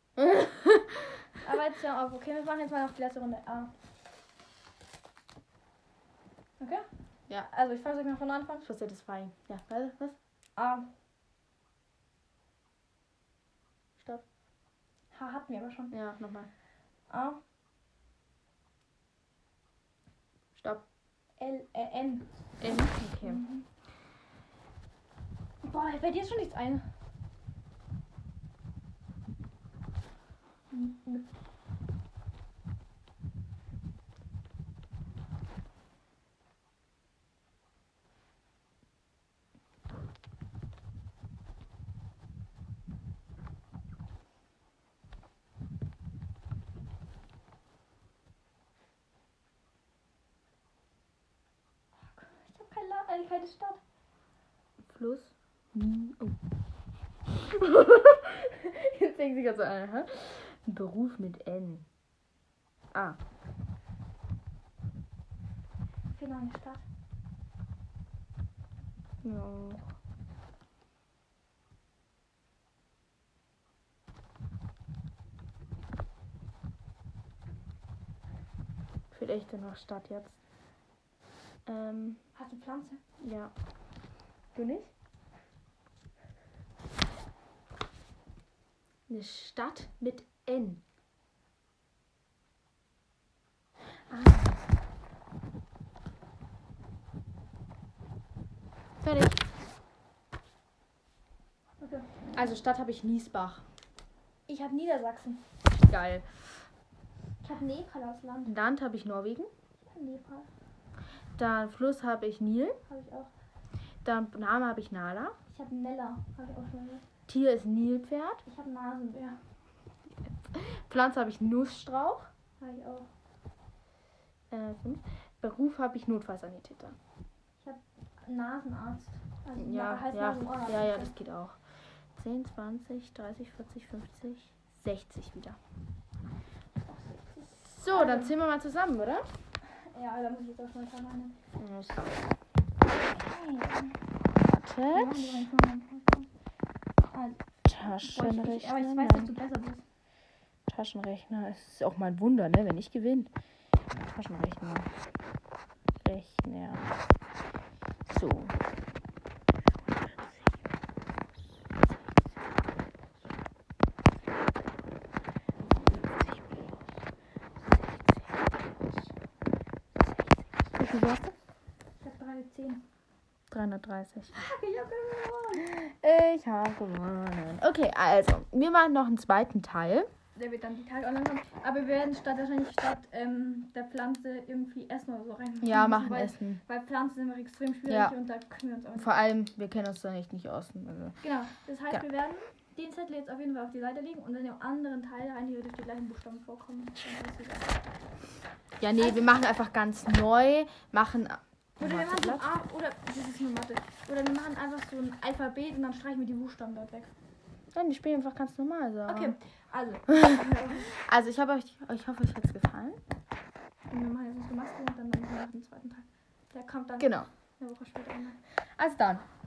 Aber jetzt ja auf. Okay, wir machen jetzt mal noch die letzte Runde. Ah. Okay? Ja. Also ich versuche mal von Anfang. For satisfying. Ja, warte, was? Ah. Stopp. Ha, hatten wir aber schon. Ja, nochmal. A, Stopp. L, äh, N. In. Okay. Boah, fällt dir jetzt schon nichts ein. Ich hab kein Land, äh, keine Stadt. Fluss. Oh. Jetzt denken sie gerade so an, hä? Ein Beruf mit N. Ah. Fehlt noch eine Stadt. Ja. Fühlt echt nur noch Stadt jetzt. Ähm, Hast du Pflanze? ja. Du nicht? Eine Stadt mit N. Ah. Fertig. Okay. Also Stadt habe ich Niesbach. Ich hab Niedersachsen. Geil. Ich hab Nepal als Land. Land habe ich Norwegen. Ich hab Nepal. Dann Fluss habe ich Nil. Hab ich auch. Dann Name habe ich Nala. Ich hab Nella. Hab ich auch schon gehört. Tier ist Nilpferd. Ich hab Nasenbär. Pflanze habe ich Nussstrauch. Hab ich auch. Äh, fünf. Beruf habe ich Notfallsanitäter. Nasenarzt. Also Ja, Na- heißt ja, Nasenohrarzt. ja, ja, das geht auch. 10, 20, 30, 40, 50, 60 wieder. So, dann zählen wir mal zusammen, oder? Ja, da muss ich jetzt auch mal dran Warte, Taschenrechner. Aber Ah, ich weiß, dass du besser bist. Taschenrechner. Es ist auch mal ein Wunder, ne, wenn ich gewinne. Taschenrechner. Rechner. So. Wie viel hast du? Ich hab 310. 330. Ich hab gewonnen. Ich habe gewonnen. Okay, also, wir machen noch einen zweiten Teil. Der wird dann die Tage online kommen. Aber wir werden statt wahrscheinlich statt ähm, der Pflanze irgendwie Essen oder so rein. Ja, machen weil, Essen. Weil Pflanzen sind immer extrem schwierig Ja. und da können wir uns auch nicht. Vor allem, wir kennen uns da echt nicht aus. Also, Genau. Das heißt, Ja. wir werden den Zettel jetzt auf jeden Fall auf die Seite legen und in dem anderen Teil rein theoretisch die gleichen Buchstaben vorkommen. Dann weiß ich auch. Ja, nee, wir machen einfach ganz neu, machen. Oder wir machen so ein Matheblatt. A oder das ist nur Mathe. Oder wir machen einfach so ein Alphabet und dann streichen wir die Buchstaben dort weg. Nein, wir spielen einfach ganz normal. So. Okay, also. Also ich, hab euch, ich hoffe, euch hat es gefallen. Und wir machen jetzt unsere Maske und dann machen wir noch den zweiten Teil. Der kommt dann Genau. eine Woche später. online. Also dann.